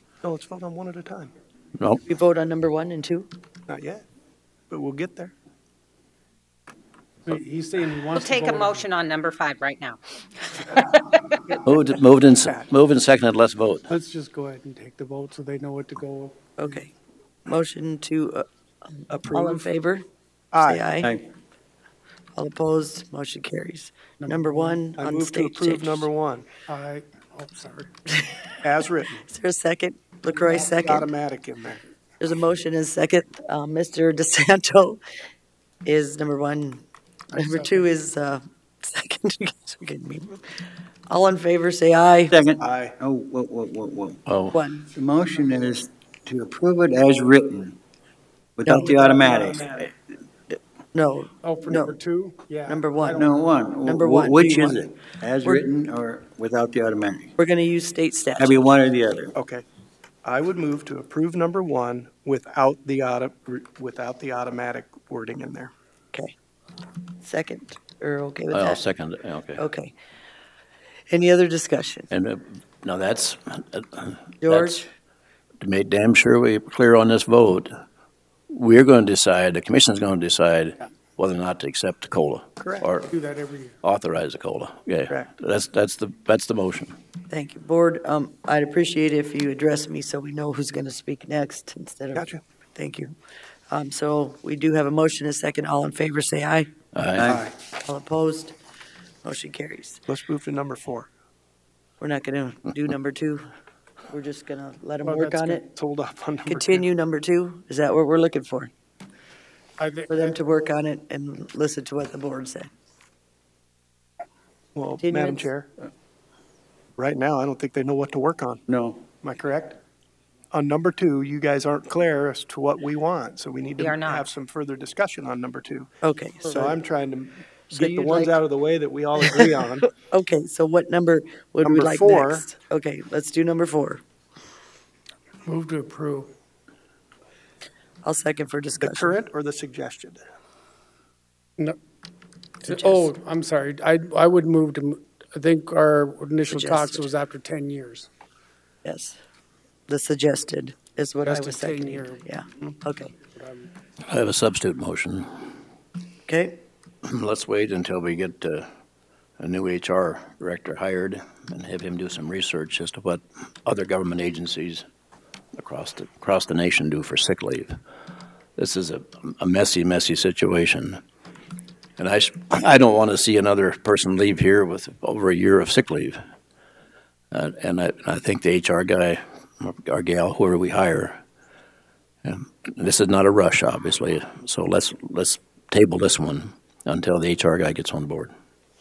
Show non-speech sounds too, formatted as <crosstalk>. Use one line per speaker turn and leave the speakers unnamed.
No, let's vote on one at a time.
Nope.
We vote on number one and two?
Not yet, but we'll get there.
Wait, He's saying he
We'll
wants to
take a
vote.
motion on number five right now.
Moved, moved and, s- moved and seconded, let's vote.
Let's just go ahead and take the vote so they know what to go.
Okay. Motion to, uh, all in
Approve.
favor? Say
Aye.
aye. All opposed, motion carries. Number one
I
on
move to
state
approve
changes.
number one,
I, oh, sorry.
as written.
Is there a second? LaCroy, second.
Automatic in there.
There's a motion and a second. Uh, Mr. DeSanto <laughs> is number one. Number two is, uh, <laughs> second. Forgive me. All in favor, say aye.
Second.
Aye.
Oh, whoa, whoa, whoa, whoa.
Oh,
One.
The motion is to approve it as written, without the automatics.
No,
Oh, for
No.
number two? Yeah.
Number one.
I don't-
No, one.
Number
Wh-
one, do
Which
you
is
want-
it? As
We're-
written or without the automatic?
we're gonna use state
Have
statute.
you one or the other?
Okay. I would move to approve number one without the auto, without the automatic wording in there.
Second, or okay with
I'll
that? Oh.
second, it. okay.
Okay. Any other discussion?
And uh, now that's, uh, that's,
George?
to make damn sure we're clear on this vote, we're going to decide, the commission's going to decide whether or not to accept the COLA.
Correct.
Or
Do that every year.
authorize the COLA. Yeah,
Correct.
that's, that's the, that's the motion.
Thank you. Board, um, I'd appreciate if you address me so we know who's going to speak next instead of.
Gotcha.
Thank you. Um, so we do have a motion, and a second. All in favor, say aye.
Aye.
All opposed? Motion carries.
Let's move to number four.
We're not going to do number two. We're just going to let them
Well,
work
that's
on
good.
it.
Let's hold up on number two.
Continue number two. Is that what we're looking for?
I thi-
For them to work on it and listen to what the board said?
Well, Madam
Continuance.
Chair, right now, I don't think they know what to work on.
No.
Am I correct? On number two, you guys aren't clear as to what we want, so we need to
We are not.
have some further discussion on number two.
Okay,
So
so,
I'm trying to
So
get the
you'd
ones
like-
out of the way that we all agree <laughs> on.
okay, so what number would we
Number
like
four.
next? Okay, let's do number four.
Move to approve.
I'll second for
The
discussion.
current or the suggested?
No. Oh, I'm sorry. I, I would move to, m- I think our initial talks
Suggested.
was after 10 years.
Yes. The suggested is what I
Suggested
was
thing
seconding.
here.
Yeah, okay.
I have a substitute motion.
Okay,
<clears throat> Let's wait until we get uh, a new HR director hired and have him do some research as to what other government agencies across the, across the nation do for sick leave. This is a a messy, messy situation. And I, sh- I don't want to see another person leave here with over a year of sick leave. Uh, And I, I think the HR guy, or gal, whoever we hire, um, this is not a rush, obviously, so let's, let's table this one until the HR guy gets on board.